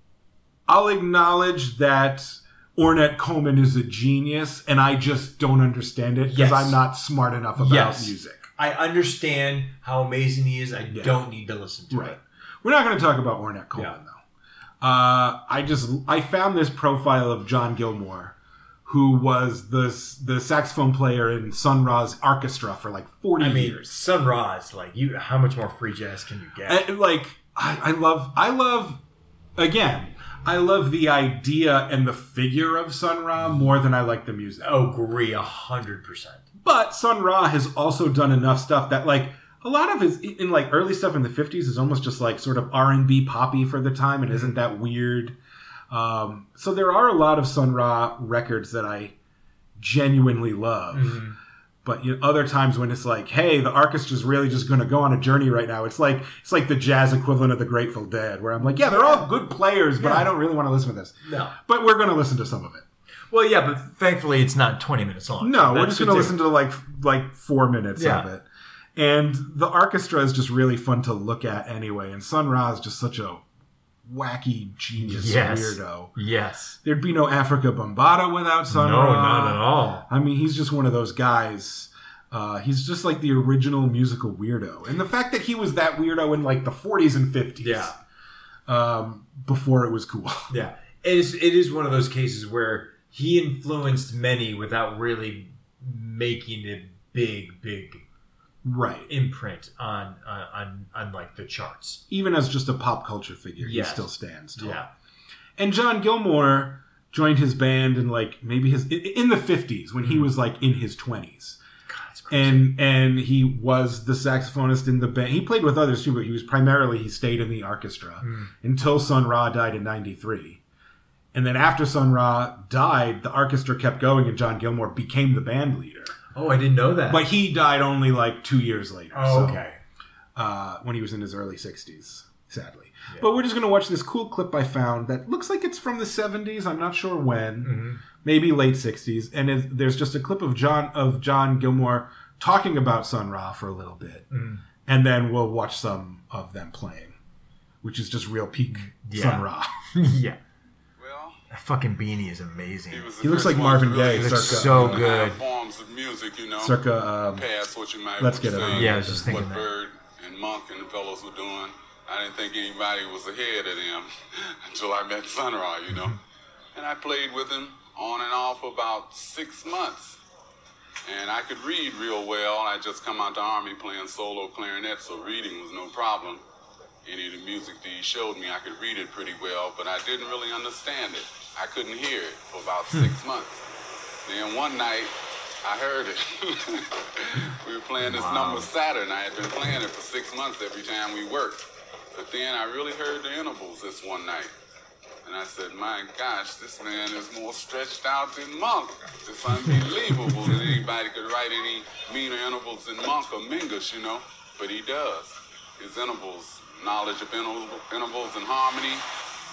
I'll acknowledge that Ornette Coleman is a genius, and I just don't understand it because Yes. I'm not smart enough about Yes. music. I understand how amazing he is. I Yeah. don't need to listen to Right. it. We're not going to talk about Ornette Coleman Yeah. though. Uh, I just I found this profile of John Gilmore, who was the the saxophone player in Sun Ra's orchestra for like forty I mean, years. Sun Ra's like you. How much more free jazz can you get? And, like I, I love I love again I love the idea and the figure of Sun Ra more than I like the music. agree a Oh, hundred percent. But Sun Ra has also done enough stuff that like a lot of his in like early stuff in the 50s is almost just like sort of r&b poppy for the time and isn't that weird um, so there are a lot of sun ra records that i genuinely love but you know, other times when it's like hey the orchestra's really just going to go on a journey right now it's like it's like the jazz equivalent of the grateful dead where i'm like yeah they're all good players but i don't really want to listen to this No. but we're going to listen to some of it Well, yeah, but thankfully it's not 20 minutes long. no, we're That's just good going to too. listen to like like four minutes of Yeah. it, and the orchestra is just really fun to look at anyway. And Sun Ra is just such a wacky genius Yes. weirdo. Yes. There'd be no Africa Bombata without Sun no, Ra. not at all. I mean, he's just one of those guys. Uh, he's just like the original musical weirdo, and the fact that he was that weirdo in like the 40s and 50s, Yeah. um, before it was cool. Yeah. It is, it is one of those cases where he influenced many without really making a big, big right. imprint on, on, on, on like the charts. Oh, Even as just a pop culture figure, Yes. he still stands tall. Yeah. and John Gilmore joined his band in like maybe his i- in the 50s when Hmm. he was like in his 20s God, it's crazy. and and he was the saxophonist in the band he played with others too but he was primarily he stayed in the orchestra Hmm. until sun ra died in 93 and then after sun ra died the orchestra kept going and john Gilmore became the band leader oh, I didn't know that. but he died only like two years later oh, so, okay. uh, when he was in his early 60s, sadly. But we're just going to watch this cool clip I found that looks like it's from the 70s. I'm not sure when, Mm-hmm. maybe late 60s. And it, there's just a clip of John of John Gilmore talking about Sun Ra for a little bit, Mm-hmm. and then we'll watch some of them playing, which is just real peak Yeah. Sun Ra. yeah. Well, That fucking beanie is amazing. was the He looks first like one to Marvin Gaye, really He looks circa, so have good. Forms of music, you know. circa um, past what you might Let's have get it. seen, Yeah, I was just what thinking that. Bird and Monk and the fellows were doing. I didn't think anybody was ahead of them until I met Sun Ra, you know. Mm-hmm. And I played with him on and off for about six months. And I could read real well. I just come out the army playing solo clarinet, so reading was no problem. Any of the music that he showed me, I could read it pretty well, but I didn't really understand it. I couldn't hear it for about Hmm. six months. Then one night, I heard it. we were playing this number Saturn. I had been playing it for six months every time we worked. But then I really heard the intervals this one night. And I said, my gosh, this man is more stretched out than Monk. It's unbelievable that anybody could write any meaner intervals than Monk or Mingus, you know. But he does. His intervals, knowledge of inter- intervals and harmony,